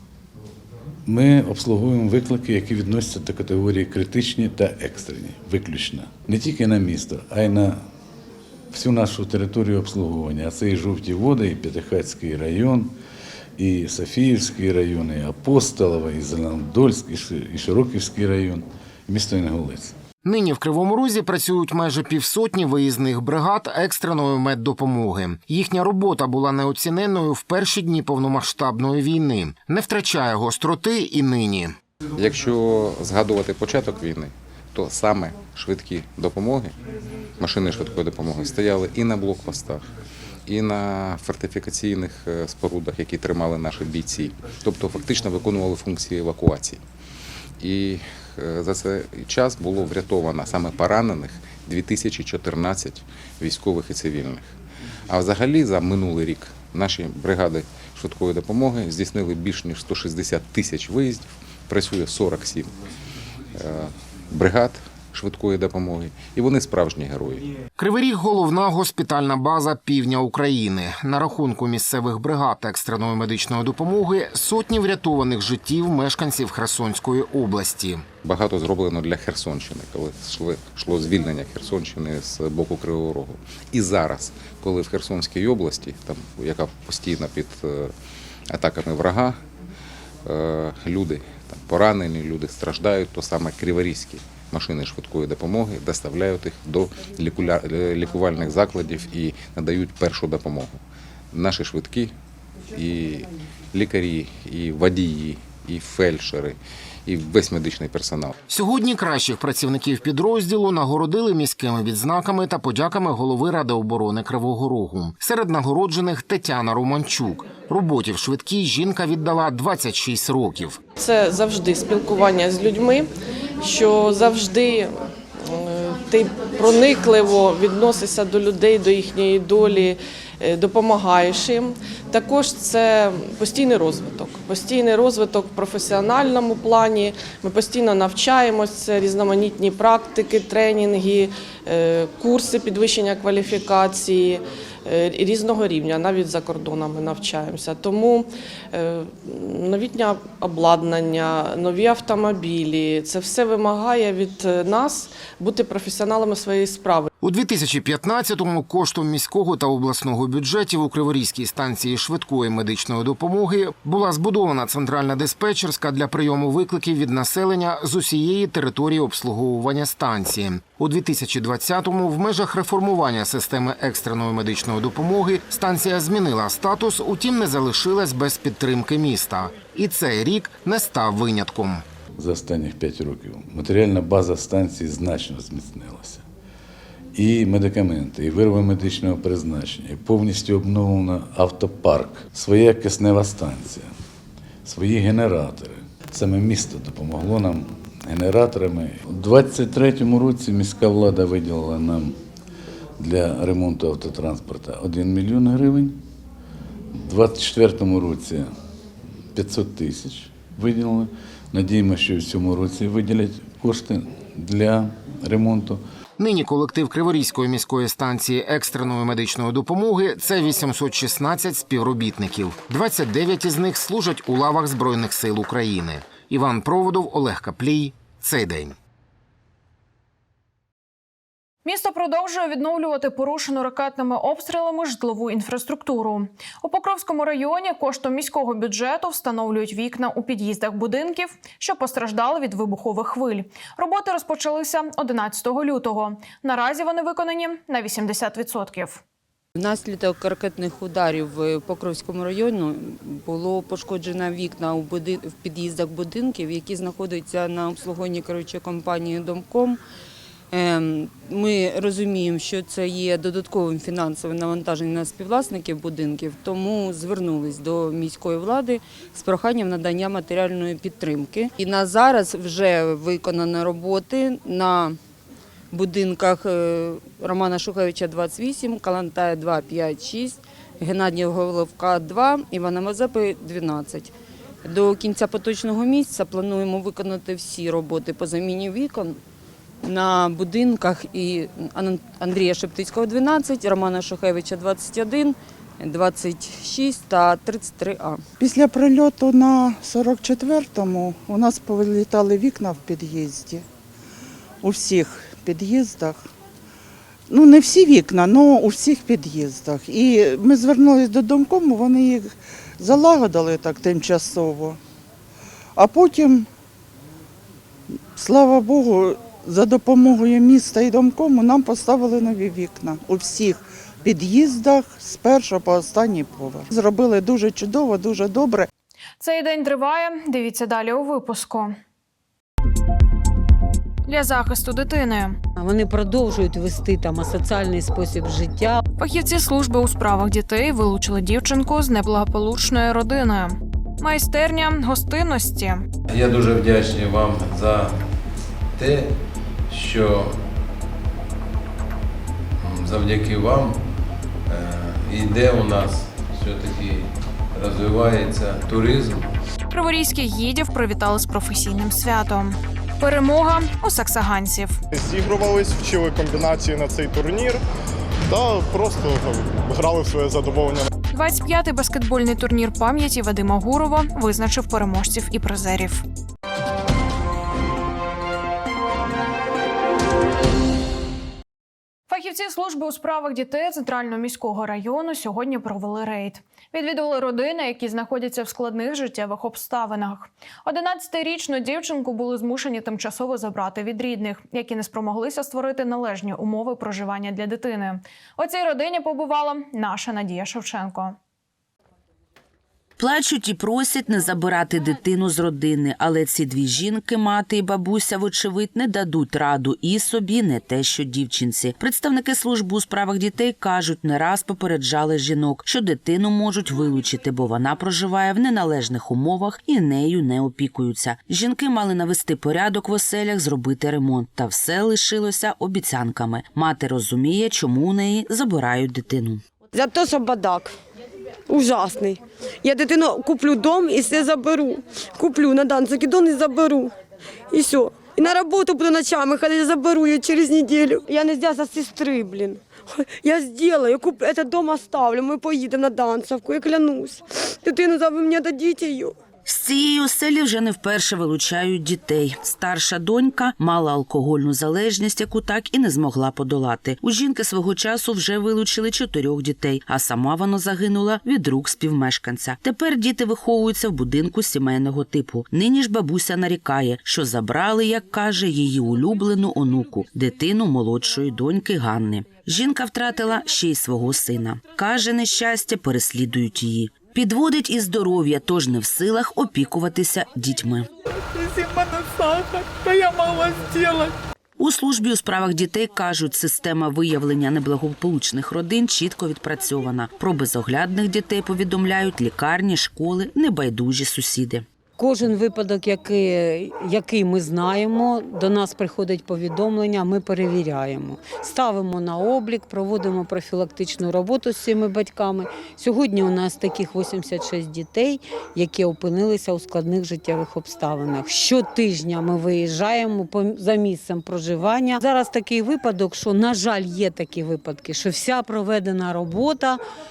ми обслуговуємо виклики, які відносяться до категорії критичні та екстрені, виключно. Не тільки на місто, а й на всю нашу територію обслуговування. А це і жовті води, і П'ятихатський район, і Софіївський район, і Апостолова, і Зеленодольський, і Широківський район, і місто Інгулець. Нині в Кривому Розі працюють майже півсотні виїзних бригад екстреної меддопомоги. Їхня робота була неоціненною в перші дні повномасштабної війни, не втрачає гостроти і нині. Якщо згадувати початок війни, то саме швидкі допомоги, машини швидкої допомоги стояли і на блокпостах, і на фортифікаційних е, спорудах, які тримали наші бійці, тобто фактично виконували функції евакуації. І за цей час було врятовано саме поранених 2014 військових і цивільних. А взагалі за минулий рік наші бригади швидкої допомоги здійснили більш ніж 160 тисяч виїздів, працює 47 е, бригад швидкої допомоги, і вони справжні герої. Кривий Ріг – головна госпітальна база півдня України. На рахунку місцевих бригад екстреної медичної допомоги сотні врятованих життів мешканців Херсонської області. Багато зроблено для Херсонщини, коли йшло, звільнення Херсонщини з боку Кривого Рогу. І зараз, коли в Херсонській області, там, яка постійно під е, атаками врага, е, люди там, поранені, люди страждають, то саме криворізькі машини швидкої допомоги доставляють їх до лікуля- лікувальних закладів і надають першу допомогу. Наші швидкі і лікарі, і водії, і фельдшери, і весь медичний персонал. Сьогодні кращих працівників підрозділу нагородили міськими відзнаками та подяками голови Ради оборони Кривого Рогу. Серед нагороджених Тетяна Романчук. Роботі в швидкій жінка віддала 26 років. Це завжди спілкування з людьми, що завжди е, ти проникливо відносишся до людей, до їхньої долі, е, допомагаєш їм. Також це постійний розвиток, постійний розвиток в професіональному плані. Ми постійно навчаємося, різноманітні практики, тренінги, е, курси підвищення кваліфікації різного рівня, навіть за кордонами навчаємося. Тому е, новітнє обладнання, нові автомобілі це все вимагає від е, нас бути професіоналами своєї справи. У 2015-му коштом міського та обласного бюджетів у Криворізькій станції швидкої медичної допомоги була збудована центральна диспетчерська для прийому викликів від населення з усієї території обслуговування станції. У 2020-му в межах реформування системи екстреної медичної допомоги станція змінила статус, утім не залишилась без підтримки міста. І цей рік не став винятком. За останніх 5 років матеріальна база станції значно зміцнилася. І медикаменти, і вироби медичного призначення, і повністю обновлено автопарк, своя киснева станція, свої генератори. Саме місто допомогло нам генераторами. У 23-му році міська влада виділила нам для ремонту автотранспорту 1 мільйон гривень. У 24-му році 500 тисяч виділили. Надіємося, що в цьому році виділять кошти для ремонту. Нині колектив Криворізької міської станції екстреної медичної допомоги це 816 співробітників. 29 із них служать у лавах Збройних сил України. Іван Проводов, Олег Каплій. Цей день. Місто продовжує відновлювати порушену ракетними обстрілами житлову інфраструктуру. У Покровському районі коштом міського бюджету встановлюють вікна у під'їздах будинків, що постраждали від вибухових хвиль. Роботи розпочалися 11 лютого. Наразі вони виконані на 80%. Внаслідок ракетних ударів в Покровському районі було пошкоджено вікна у в під'їздах будинків, які знаходяться на обслуговуванні керуючої компанії Домком. Ем, Ми розуміємо, що це є додатковим фінансовим навантаженням на співвласників будинків, тому звернулись до міської влади з проханням надання матеріальної підтримки. І на зараз вже виконано роботи на будинках е, Романа Шухевича 28, Калантая 2, 5, 6, Геннадія Головка 2, Івана Мазепи 12. До кінця поточного місяця плануємо виконати всі роботи по заміні вікон на будинках і Ан- Андрія Шептицького 12, Романа Шухевича 21, 26 та 33А. Після прильоту на 44-му у нас повилітали вікна в під'їзді. У всіх під'їздах. Ну, не всі вікна, але у всіх під'їздах. І ми звернулися до домкому, вони їх залагодили так тимчасово. А потім, слава Богу, за допомогою міста і домкому нам поставили нові вікна у всіх під'їздах з першого по останній поверх. Зробили дуже чудово, дуже добре. Цей день триває. Дивіться далі у випуску. Для захисту дитини Вони продовжують вести там асоціальний спосіб життя. фахівці служби у справах дітей вилучили дівчинку з неблагополучної родини. Майстерня гостинності. Я дуже вдячний вам за те, що завдяки вам е, йде у нас все-таки розвивається туризм. Криворізьких гідів привітали з професійним святом. Перемога у саксаганців. Зігрувались, вчили комбінації на цей турнір та просто грали в своє задоволення. 25-й баскетбольний турнір пам'яті Вадима Гурова визначив переможців і призерів. Фахівці служби у справах дітей центрального міського району сьогодні провели рейд. Відвідували родини, які знаходяться в складних життєвих обставинах. 11-річну дівчинку були змушені тимчасово забрати від рідних, які не спромоглися створити належні умови проживання для дитини. У цій родині побувала наша Надія Шевченко. Плачуть і просять не забирати дитину з родини, але ці дві жінки, мати і бабуся, вочевидь, не дадуть раду і собі, не те, що дівчинці. Представники служби у справах дітей кажуть, не раз попереджали жінок, що дитину можуть вилучити, бо вона проживає в неналежних умовах і нею не опікуються. Жінки мали навести порядок в оселях, зробити ремонт, та все лишилося обіцянками. Мати розуміє, чому у неї забирають дитину. За те, що бадак. Ужасний. Я дитину куплю дом і все заберу. Куплю на дан закидон і заберу. І все. І на роботу буду ночами ходити, заберу її через неділю. Я не здя за сестри, блін. Я сделаю, куплю, этот дом оставлю, ми поїдемо на Данцевку, я клянусь. Дитину за мені дадіть її. З цієї оселі вже не вперше вилучають дітей. Старша донька мала алкогольну залежність, яку так і не змогла подолати. У жінки свого часу вже вилучили чотирьох дітей, а сама вона загинула від рук співмешканця. Тепер діти виховуються в будинку сімейного типу. Нині ж бабуся нарікає, що забрали, як каже, її улюблену онуку, дитину молодшої доньки Ганни. Жінка втратила ще й свого сина. Каже, нещастя переслідують її. Підводить і здоров'я, тож не в силах опікуватися дітьми. Я. У службі у справах дітей кажуть, система виявлення неблагополучних родин чітко відпрацьована. Про безоглядних дітей повідомляють лікарні, школи, небайдужі сусіди. Кожен випадок, який, який ми знаємо, до нас приходить повідомлення, ми перевіряємо. Ставимо на облік, проводимо профілактичну роботу з цими батьками. Сьогодні у нас таких 86 дітей, які опинилися у складних життєвих обставинах. Щотижня ми виїжджаємо за місцем проживання. Зараз такий випадок, що, на жаль, є такі випадки, що вся проведена робота